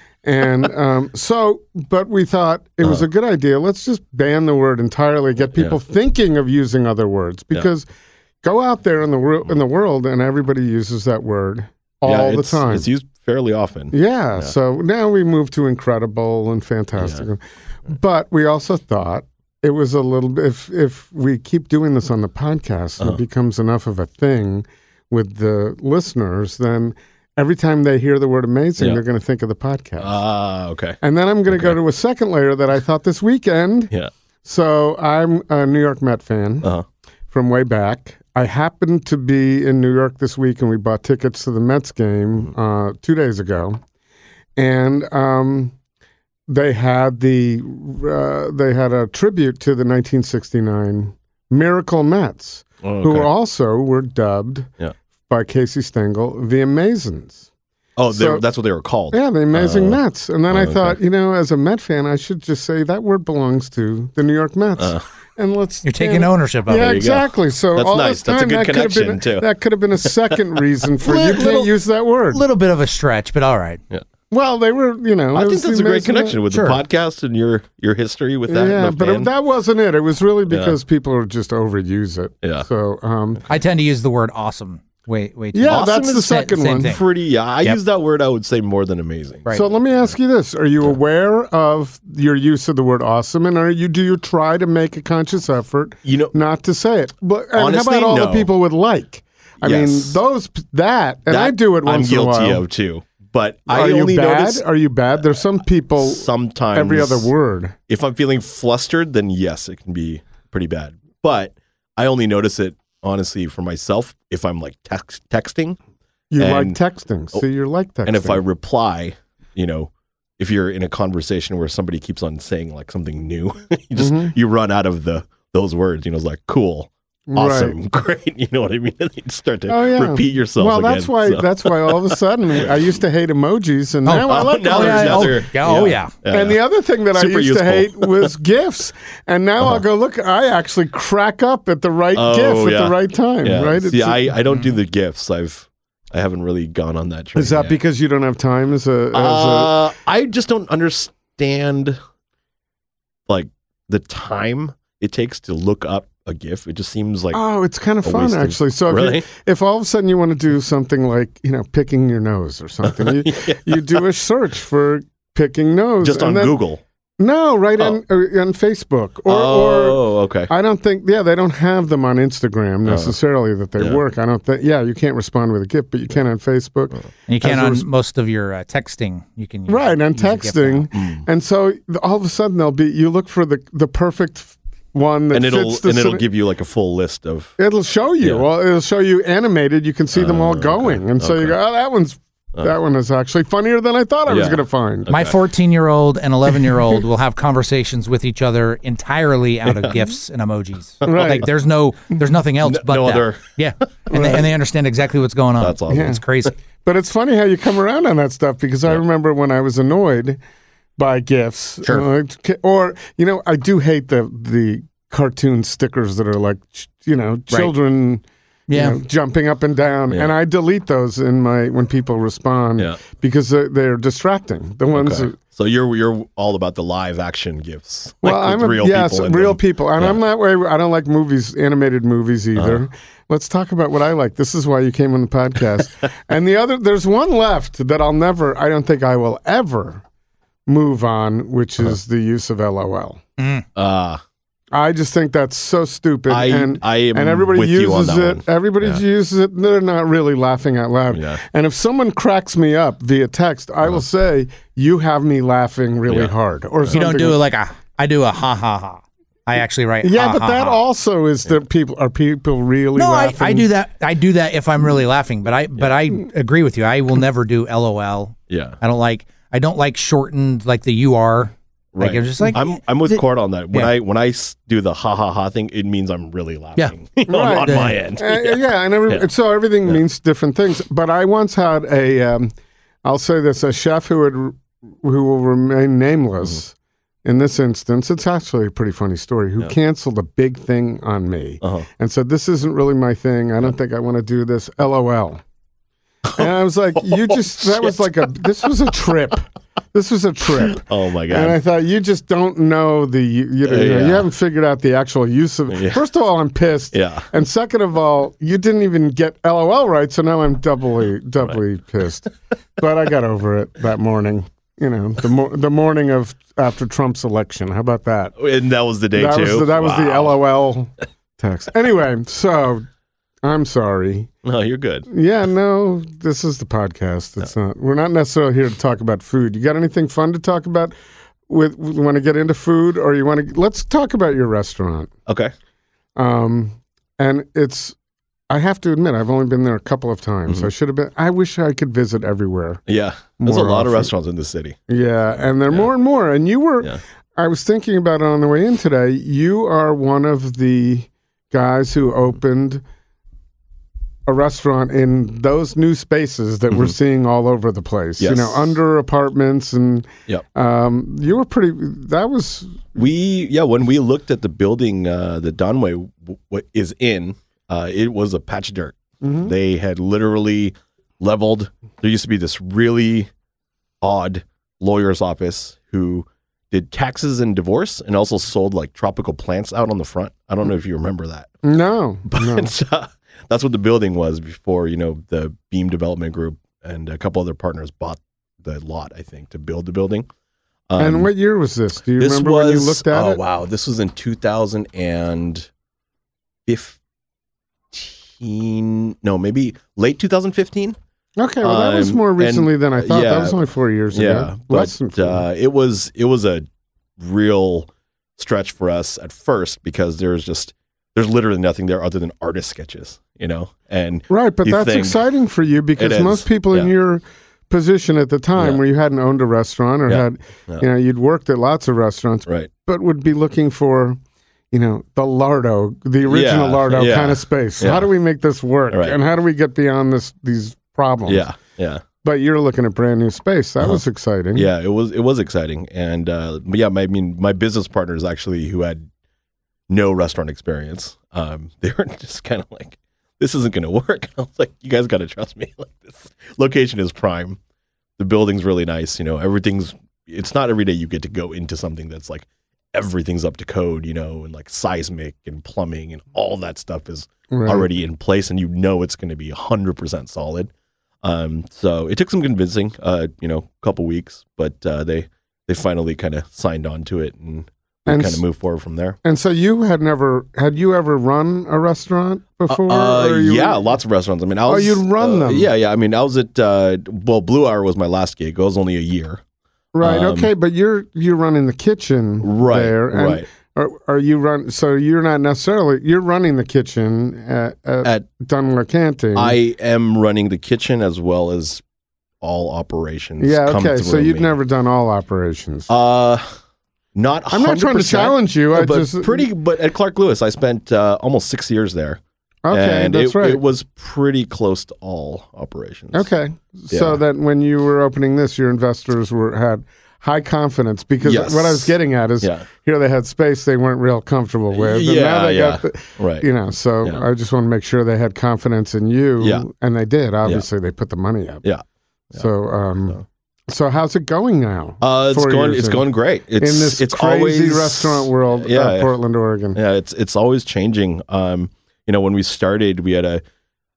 And um, so, but we thought it was a good idea. Let's just ban the word entirely. Get people thinking of using other words because go out there in the wor- in the world and everybody uses that word all yeah, the time. It's used fairly often. yeah, So now we move to incredible and fantastic, but we also thought it was a little bit. If if we keep doing this on the podcast and Uh-huh. it becomes enough of a thing with the listeners, then. Every time they hear the word amazing, Yeah. they're going to think of the podcast. Ah, okay. And then I'm going to go to a second layer that I thought this weekend. Yeah. So I'm a New York Met fan Uh-huh. from way back. I happened to be in New York this week, and we bought tickets to the Mets game uh, two days ago, and um, they had the uh, they had a tribute to the 1969 Miracle Mets, Oh, who also were dubbed Yeah. by Casey Stengel the Amazin's. Oh, so- that's what they were called. Yeah, the amazing Uh, Mets. And then I okay. thought, you know, as a Met fan, I should just say that word belongs to the New York Mets. Uh. and let's You're taking yeah, ownership of Yeah, it. you go. exactly. So That's all nice. this That's a time, good that could have been connection, too. that could have been a second reason for you Little- can't use that word. A little bit of a stretch, but all right. Well, they were, you know. I think was that's a great connection with Sure. the podcast and your your history with that. Yeah, the but fan. it, that wasn't it. It was really because people are just overuse it. Yeah. So, um, I tend to use the word awesome. Wait, wait. yeah, Awesome that's the second one. thing. pretty. Yeah, I Yep. use that word. I would say more than amazing. Right. So let me ask you this: Are you aware of your use of the word "awesome"? And are you do you try to make a conscious effort You know, not to say it? But and Honestly, how about all the no. people with like? I mean, those that, and I do it I'm once in a guilty while. of too. But Are I you only bad? notice Are you bad? There's some people sometimes every other word. If I'm feeling flustered, then yes, it can be pretty bad. But I only notice it honestly for myself if I'm like text, texting You like texting. so you're like texting. and if I reply, you know, if you're in a conversation where somebody keeps on saying like something new, you just Mm-hmm. you run out of the those words. You know, it's like cool, awesome, great. You know what I mean? You start to Oh, yeah. repeat yourself. Well, again, that's why. so. That's why all of a sudden I used to hate emojis, and now I Oh, like now emojis. there's yeah, oh, another- yeah, oh, yeah. And the other thing that Super I used to hate was gifts, and now I'll go look. I actually crack up at the right Oh, gif at yeah. the right time. yeah. Right? See, It's- I, I don't do the gifts. I've I haven't really gone on that train. is that yet. because you don't have time as a? As Uh, I just don't understand like the time it takes to look up a GIF. It just seems like Oh, it's kind of fun waste actually. So if, Really? you, if all of a sudden you want to do something like you know picking your nose or something, you, you do a search for picking nose just on then- Google. No, right Oh. on on Facebook or, or oh, okay. I don't think. Yeah, they don't have them on Instagram necessarily that they Uh, yeah. work. I don't think. Yeah, you can't respond with a GIF, but you can on Facebook. And you can on res- most of your uh, texting. You can use, Right, on use texting, now. and so all of a sudden they'll be you look for the the perfect f- one that and it'll fits the and it'll scena- give you like a full list of It'll show you. Yeah. Well, it'll show you animated. You can see them all oh, okay. going, and so you go, "Oh, that one's oh. that one is actually funnier than I thought I was going to find." My 14 year old and 11 year old will have conversations with each other entirely out of gifs and emojis. Right. Like there's no, there's nothing else but no that. other- Yeah, and, they, and they understand exactly what's going on. That's awesome. It's crazy. But it's funny how you come around on that stuff because I remember when I was annoyed by gifts, Sure. uh, or you know, I do hate the the cartoon stickers that are like you know children. you Yeah. know, jumping up and down, and I delete those in my when people respond Yeah. because they're, they're distracting. The ones, Okay. that, So you're you're all about the live action gifts. well, like I'm a, real yes, people real them. people, and Yeah. I'm that way. I don't like movies, animated movies either. Uh-huh. Let's talk about what I like. This is why you came on the podcast. and the other, there's one left that I'll never. I don't think I will ever move on, which Uh-huh. is the use of LOL. Ah, I just think that's so stupid. I- and I am and everybody with you on uses that it. one. Everybody Yeah. uses it. They're not really laughing out loud. Yeah. And if someone cracks me up via text, I will say, "You have me laughing really Uh-huh. Yeah. hard," or You don't do it like a, I do a ha ha ha. I actually write. Yeah, ha, but ha, that ha. also is that people are people really No, I, laughing. I do that. I do that if I'm really laughing. But I but I agree with you. I will never do LOL. Yeah. I don't like. I don't like shortened like the UR. Like Right. I'm just like I'm I'm with the- Court on that. When Yeah. I when I s- do the ha ha ha thing, it means I'm really laughing. You know, Right. on my end. Uh, yeah. and, every, Yeah. so everything means different things. But I once had a, um, I'll say this, a chef who would who will remain nameless. Mm-hmm. In this instance, it's actually a pretty funny story. Who canceled a big thing on me Uh-huh. and said, "This isn't really my thing. I don't think I want to do this." LOL. And I was like, "You oh, just that was like a this was a trip. This was a trip." Oh my god! And I thought you just don't know the you, you, know, yeah. you haven't figured out the actual use of. Yeah. First of all, I'm pissed. Yeah. And second of all, you didn't even get LOL right, so now I'm doubly doubly pissed. But I got over it that morning. You know, the mor- the morning of after Trump's election. How about that? And that was the day that too. was the, that was the LOL text. Anyway, so I'm sorry. No, you're good. Yeah, no, this is the podcast. It's not. We're not necessarily here to talk about food. You got anything fun to talk about? With want to get into food, or you want to? Let's talk about your restaurant. Okay. Um, and it's. I have to admit, I've only been there a couple of times. Mm-hmm. I should have been. I wish I could visit everywhere. Yeah. There's a lot of restaurants in the city. Yeah, and there are more and more. And you were. Yeah. I was thinking about it on the way in today. You are one of the guys who opened a restaurant in those new spaces that we're seeing all over the place. You Mm-hmm. Know, under apartments and Yep. um, you were pretty. That was We yeah, when we looked at the building uh that Danwei w- w- is in, uh it was a patch of dirt. Mm-hmm. They had literally leveled. There used to be this really odd lawyer's office who did taxes and divorce and also sold like tropical plants out on the front. I don't know if you remember that. no, But no. uh, that's what the building was before, you know, the Beam Development Group and a couple other partners bought the lot, I think, to build the building. Um, and what year was this? Do you this remember was, when you looked at oh, it? wow. This was in 2015. No, maybe late 2015. Okay, well, that was Um, more and- recently than I thought. yeah. that was only four years Yeah, ago. Less than but four. uh, it was it was a real stretch for us at first because there's just there's literally nothing there other than artist sketches, you know. And Right, but that's think- exciting for you because most people in your position at the time Yeah. where you hadn't owned a restaurant or Yeah, had yeah. you know you'd worked at lots of restaurants right, but would be looking for you know the lardo the original Yeah, lardo yeah, kind of space yeah. how do we make this work Right. and how do we get beyond this these problems yeah, yeah. but you're looking at brand new space that Uh-huh. was exciting Yeah, it was it was exciting, and uh, yeah, my, I mean, my business partners actually who had no restaurant experience, um, they were just kind of like, "This isn't going to work." I was like, "You guys got to trust me. Like this location is prime. The building's really nice. You know, everything's. It's not every day you get to go into something that's like everything's up to code. You know, and like seismic and plumbing and all that stuff is Right. already in place, and you know it's going to be hundred percent solid. Um, so it took some convincing, uh, you know, a couple weeks, but uh, they they finally kind of signed on to it and And kind of move forward from there. and so you had never had you ever run a restaurant before Uh, you yeah, lots of restaurants. I mean, I Oh, you'd run uh, them. Yeah, yeah. I mean, I was at uh, well, Blue Hour was my last gig. It was only a year. right um, okay but you're you're running the kitchen Right, there and right. Are, are you run? So you're not necessarily you're running the kitchen at, at, At Danwei Canting. I am running the kitchen as well as all operations. yeah. Okay. So you've me. never done all operations. Uh, not. I'm not trying to challenge you. I but just pretty. But at Clark Lewis, I spent uh, almost six years there. okay. and that's it, right. it was pretty close to all operations. okay. So Yeah. that when you were opening this, your investors were had high confidence because Yes. what I was getting at is Yeah. here they had space they weren't real comfortable with. Yeah, yeah. got the, Right. you know. So Yeah. I just want to make sure they had confidence in you. Yeah. And they did. Obviously, they put the money up. Yeah. So um, so how's it going now? Uh, it's going. It's in. going great. It's in this it's crazy always, restaurant world Yeah, of. Portland, Oregon. Yeah, it's it's always changing. Um, you know, when we started, we had a